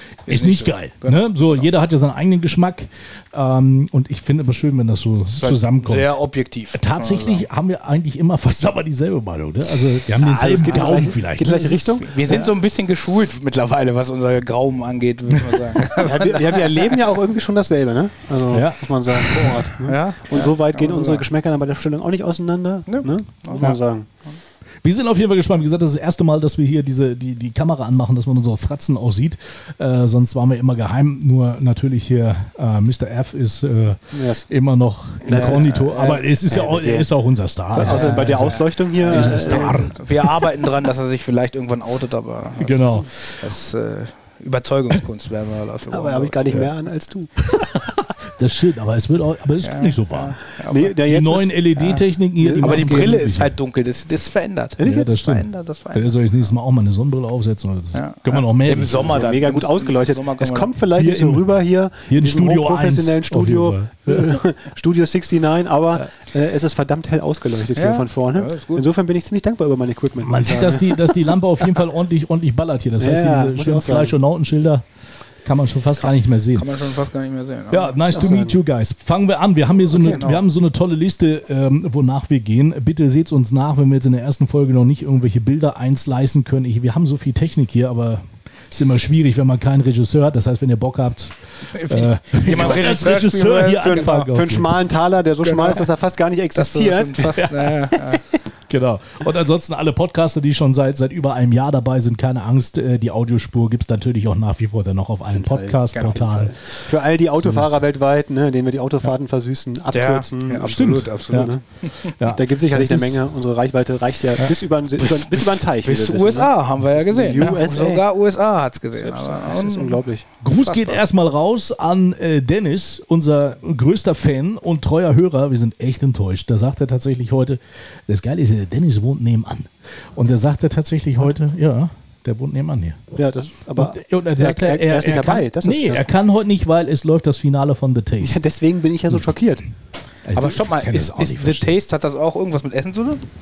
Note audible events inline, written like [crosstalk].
ist nicht so. geil. Ne? So, jeder hat ja seinen eigenen Geschmack. Ähm, und ich finde immer schön, wenn das so zusammenkommt. Sehr objektiv. Tatsächlich haben wir eigentlich immer fast [laughs] aber dieselbe Meinung. Ne? Also wir haben denselben geht in die Glauben gleiche- vielleicht. geht in ne? Das die gleiche ist- Richtung. Wir sind so ein bisschen geschult mittlerweile, was unser Grauben angeht, würde man sagen. [laughs] Ja, wir, ja, wir erleben ja auch irgendwie schon dasselbe, ne? Also, Ja. muss man sagen, vor Ort. Ne? Ja. Und so weit gehen unsere Geschmäcker dann bei der Stellung auch nicht auseinander, ne? Muss man sagen. Wir sind auf jeden Fall gespannt. Wie gesagt, das ist das erste Mal, dass wir hier diese, die, die Kamera anmachen, dass man unsere Fratzen auch sieht. Äh, sonst waren wir immer geheim. Nur natürlich hier äh, Mr. F ist äh, Yes. immer noch inkognito. Aber es ist ja auch, er ist auch unser Star. Also, Außer bei der Ausleuchtung hier. er ist äh, ein Star. Wir arbeiten dran, dass er sich vielleicht irgendwann outet, aber das, Genau. das äh, Überzeugungskunst werden wir dafür aber habe ich gar nicht mehr an als du. Das stimmt, aber es wird auch, aber es ist nicht so wahr. Nee, der Die jetzt neuen ist- LED-Techniken hier. Aber die machen Brille wirklich- ist halt dunkel, das, das verändert. Ja, das stimmt. verändert, das Da verändert. soll ich nächstes Mal auch mal eine Sonnenbrille aufsetzen. Das Ja. Können wir noch mehr. Im Sommer ja, dann. mega gut Im ausgeleuchtet. Sommer kann Es man- kommt vielleicht Hier nicht so im- rüber hier, hier in diesem Studio hochprofessionellen 1 auf jeden Studio, äh, Studio 69, aber äh, es ist verdammt hell ausgeleuchtet hier Ja. von vorne. Ja, ist gut. Insofern bin ich ziemlich dankbar über mein Equipment. Man sieht, dass die, dass die Lampe auf jeden Fall ordentlich, ordentlich ballert hier. Das heißt, Ja, muss diese ich schönen auch sagen. Fleisch- und Nautenschilder kann man schon fast gar nicht mehr sehen. Kann man schon fast gar nicht mehr sehen. Ja, nice to meet you guys. Fangen wir an. Wir haben hier so, eine, genau. wir haben so eine tolle Liste, ähm, wonach wir gehen. Bitte seht uns nach, wenn wir jetzt in der ersten Folge noch nicht irgendwelche Bilder einsleißen können. Ich, wir haben so viel Technik hier, aber es ist immer schwierig, wenn man keinen Regisseur hat. Das heißt, wenn ihr Bock habt, äh, [laughs] Jemand als Regisseur spielen Regisseur will, hier für- anfangen. für einen schmalen Taler, der so schmal ist, dass er fast gar nicht Das existiert. ist fast, äh, naja, ja. Genau. Und ansonsten alle Podcaster, die schon seit, seit über einem Jahr dabei sind, keine Angst, äh, die Audiospur gibt es natürlich auch nach wie vor dann noch auf allen Podcast-Portalen. Für all die Autofahrer weltweit, ne, denen wir die Autofahrten versüßen, Ja, abkürzen. ne? ja, absolut, absolut. Ja. Ja. Da gibt es sicherlich Das eine ist- Menge. Unsere Reichweite reicht ja bis über, bis, über, bis über den Teich. wie Bis wir zu wissen, Ne? USA haben wir ja gesehen. ne? USA. Sogar USA hat es gesehen. Das Aber ist unglaublich. Gruß geht erstmal raus an äh, Dennis, unser größter Fan und treuer Hörer. Wir sind echt enttäuscht. Da sagt er tatsächlich heute, das Geile ist, ja, der Dennis wohnt nebenan. Und da sagt er tatsächlich heute, ja, der wohnt nebenan hier. Ja, das, aber Und er, sagt, er, er ist nicht dabei. Kann, Das nee, ist, er kann heute nicht, weil es läuft das Finale von The Taste. deswegen bin ich [laughs] ja so schockiert. Also, aber ich stopp mal, kann das ist, auch ist nicht The verstehen. Taste, hat das auch irgendwas mit Essen zu tun?